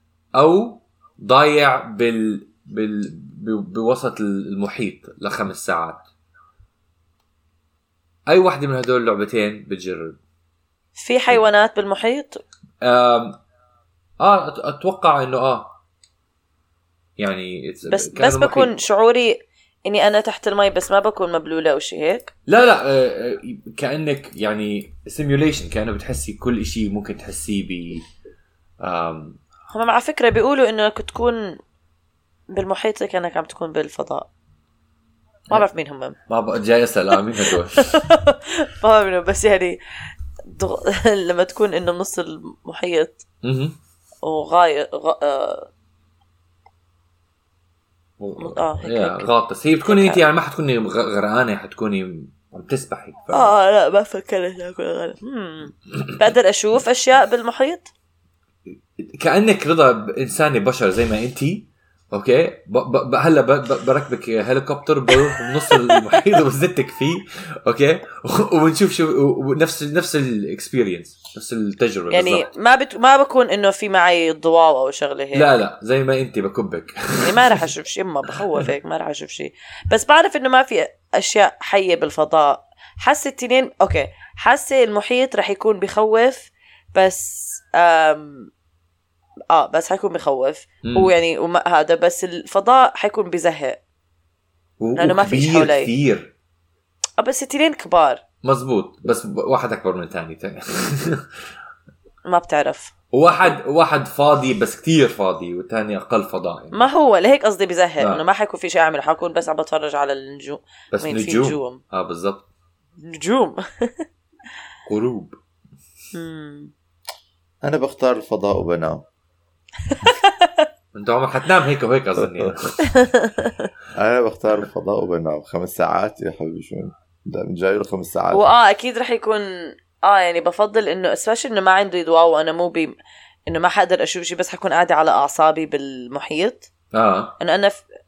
او ضايع بال, بال... ب- بوسط المحيط لخمس ساعات اي واحدة من هدول اللعبتين بتجرب في حيوانات بالمحيط أم... اه أت- اتوقع انه اه يعني it's- بس كان بس المحيط- بكون شعوري إني أنا تحت المي بس ما بكون مبلولة أو شيء هيك لا لا آه، آه، كانك يعني سيميوليشن كانه بتحسي كل شيء ممكن تحسيه ب أم... هم على فكرة بيقولوا إنك تكون بالمحيط زي كأنك عم تكون بالفضاء ما بعرف مين هم ما بقى جاي اسال آه، مين هدول ما بعرف بس يعني دغ... لما تكون انه نص المحيط مهم. وغاية غ... آه، آه، هيك- يا هيك. غاطس هي بتكوني هيك انت يعني ما حتكوني غ- غرقانه حتكوني عم تسبحي ف... اه لا ما فكرت اكل غلط مم. Hmm. بقدر اشوف اشياء بالمحيط كانك رضا ب- انسانه بشر زي ما انت اوكي ب... ب... ب... هلا ب... ب... بركبك هليكوبتر بروح بنص المحيط وبزتك فيه اوكي و- وبنشوف شو و- ونفس نفس الاكسبيرينس نفس التجربه يعني بالضبط. ما بت... ما بكون انه في معي ضواو او شغله هيك لا لا زي ما انت بكبك يعني ما راح اشوف شيء اما بخوف هيك ما راح اشوف شيء بس بعرف انه ما في اشياء حيه بالفضاء حاسه التنين اوكي حاسه المحيط راح يكون بخوف بس آم... اه بس حيكون بخوف مم. هو يعني وما هذا بس الفضاء حيكون بزهق و- لأنه ما فيش وكبير حوالي. كثير آه، بس التنين كبار مزبوط بس ب- واحد اكبر من الثاني ما بتعرف واحد واحد فاضي بس كتير فاضي والثاني اقل فضاء يعني. ما هو لهيك قصدي بزهق آه. انه ما حيكون في شيء اعمله حكون بس عم بتفرج على النجوم بس وين في نجوم نجوم اه بالضبط نجوم غروب مم. أنا بختار الفضاء وبنام انت عمرك حتنام هيك وهيك اظن يعني. أنا بختار الفضاء وبنام خمس ساعات يا حبيبي شو لا، جاي له خمس ساعات واه اكيد رح يكون اه يعني بفضل انه especially انه ما عنده يضواو وانا مو ب انه ما حقدر اشوف شيء بس حكون قاعده على اعصابي بالمحيط اه انه انا ف...